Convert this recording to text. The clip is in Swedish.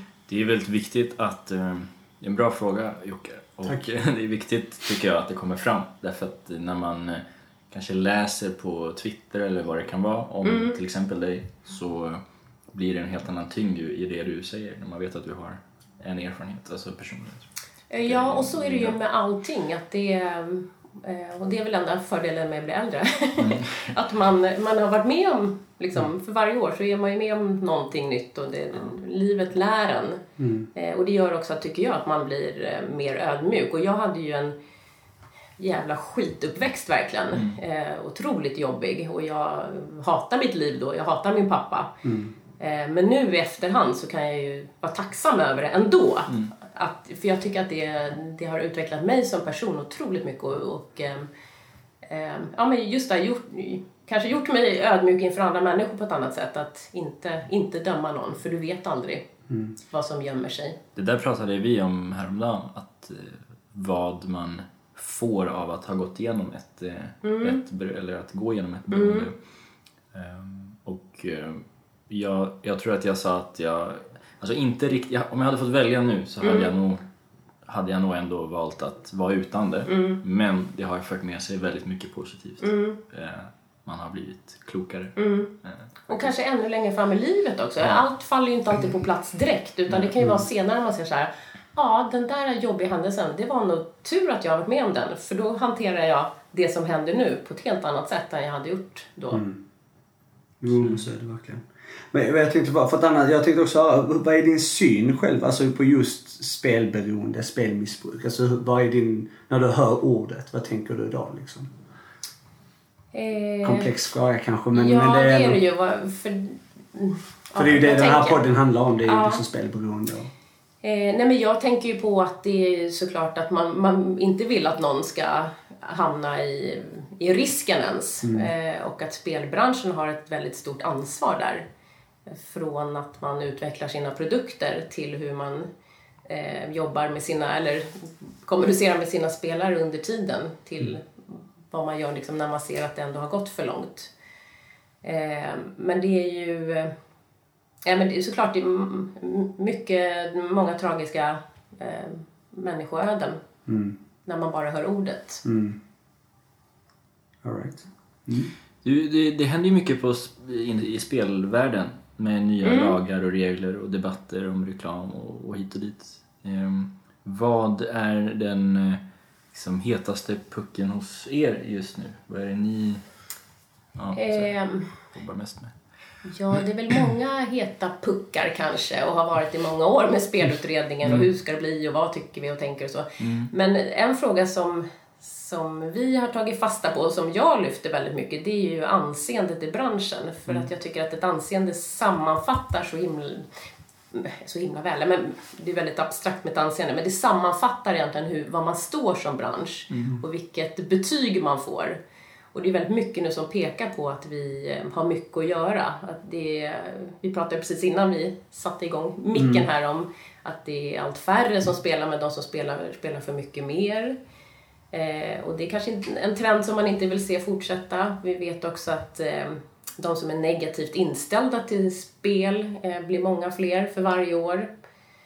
Det är väldigt viktigt att, det eh, är en bra fråga Jocke och Tack. det är viktigt tycker jag att det kommer fram därför att när man eh, kanske läser på Twitter eller vad det kan vara om mm. till exempel dig så blir det en helt annan tyngd i det du säger när man vet att du har en erfarenhet, alltså personlighet. Ja, och så är det ju med allting. Att det, eh, och det är väl enda fördelen med att bli äldre. Mm. att man, man har varit med om, liksom, mm. för varje år så är man ju med om någonting nytt och det, livet lär en. Mm. Eh, och det gör också, tycker jag, att man blir eh, mer ödmjuk. Och jag hade ju en jävla skituppväxt verkligen. Mm. Eh, otroligt jobbig och jag hatar mitt liv då. Jag hatar min pappa. Mm. Eh, men nu i efterhand så kan jag ju vara tacksam över det ändå. Mm. Att, för jag tycker att det, det har utvecklat mig som person otroligt mycket. Och, och eh, ja, men just det, gjort, kanske gjort mig ödmjuk inför andra människor på ett annat sätt. Att inte, inte döma någon, för du vet aldrig vad som gömmer sig. Det där pratade vi om häromdagen, att eh, vad man får av att ha gått igenom ett, eh, ett ber- eller att gå igenom ett beroende. Ehm, och eh, jag, jag tror att jag sa att jag, alltså inte riktigt, om jag hade fått välja nu så hade jag nog hade jag nog ändå valt att vara utan det. Men det har fört med sig väldigt mycket positivt. Eh, man har blivit klokare. Eh, Och kanske ännu längre fram i livet också. Allt faller ju inte alltid på plats direkt utan det kan ju vara senare man ser så här. Ja, den där jobbiga händelsen, det var nog tur att jag har varit med om den. För då hanterar jag det som händer nu på ett helt annat sätt än jag hade gjort då. Jo, men så är det verkligen. Men jag tänkte bara, för att annat, jag tänkte också höra, vad är din syn själv alltså på just spelberoende, spelmissbruk? Alltså vad är din, när du hör ordet, vad tänker du då liksom? Eh, Komplex fråga kanske men, ja, men det är, det är det ju. För, mm, För det är ju det den här tänker jag? podden handlar om, det är ju Ja. liksom spelberoende. och- Eh, nej men jag tänker ju på att det är såklart att man, man inte vill att någon ska hamna i, i risken ens. Eh, och att spelbranschen har ett väldigt stort ansvar där. Från att man utvecklar sina produkter till hur man eh, jobbar med sina, eller kommunicerar med sina spelare under tiden till vad man gör liksom när man ser att det ändå har gått för långt. Eh, men det är ju eh, Ja, men det är såklart det är mycket, många tragiska eh, människoöden när man bara hör ordet. Mm. All right. Du, det, det händer ju mycket på, i, i spelvärlden med nya Mm. lagar och regler och debatter om reklam och, och hit och dit. Ehm, vad är den eh, liksom, hetaste pucken hos er just nu? Vad är det ni ja, Ehm, jobbar mest med? Ja, det är väl många heta puckar kanske och har varit i många år med spelutredningen och hur ska det bli och vad tycker vi och tänker och så. Men en fråga som, som vi har tagit fasta på och som jag lyfter väldigt mycket det är ju anseendet i branschen. För att jag tycker att ett anseende sammanfattar så himla så himla väl, men det är väldigt abstrakt med ett anseende, men det sammanfattar egentligen hur, vad man står som bransch och vilket betyg man får. Och det är väldigt mycket nu som pekar på att vi eh, har mycket att göra. Att det, vi pratade precis innan vi satte igång micken här om att det är allt färre som spelar, men de som spelar spelar för mycket mer. Eh, och det är kanske en trend som man inte vill se fortsätta. Vi vet också att eh, de som är negativt inställda till spel eh, blir många fler för varje år.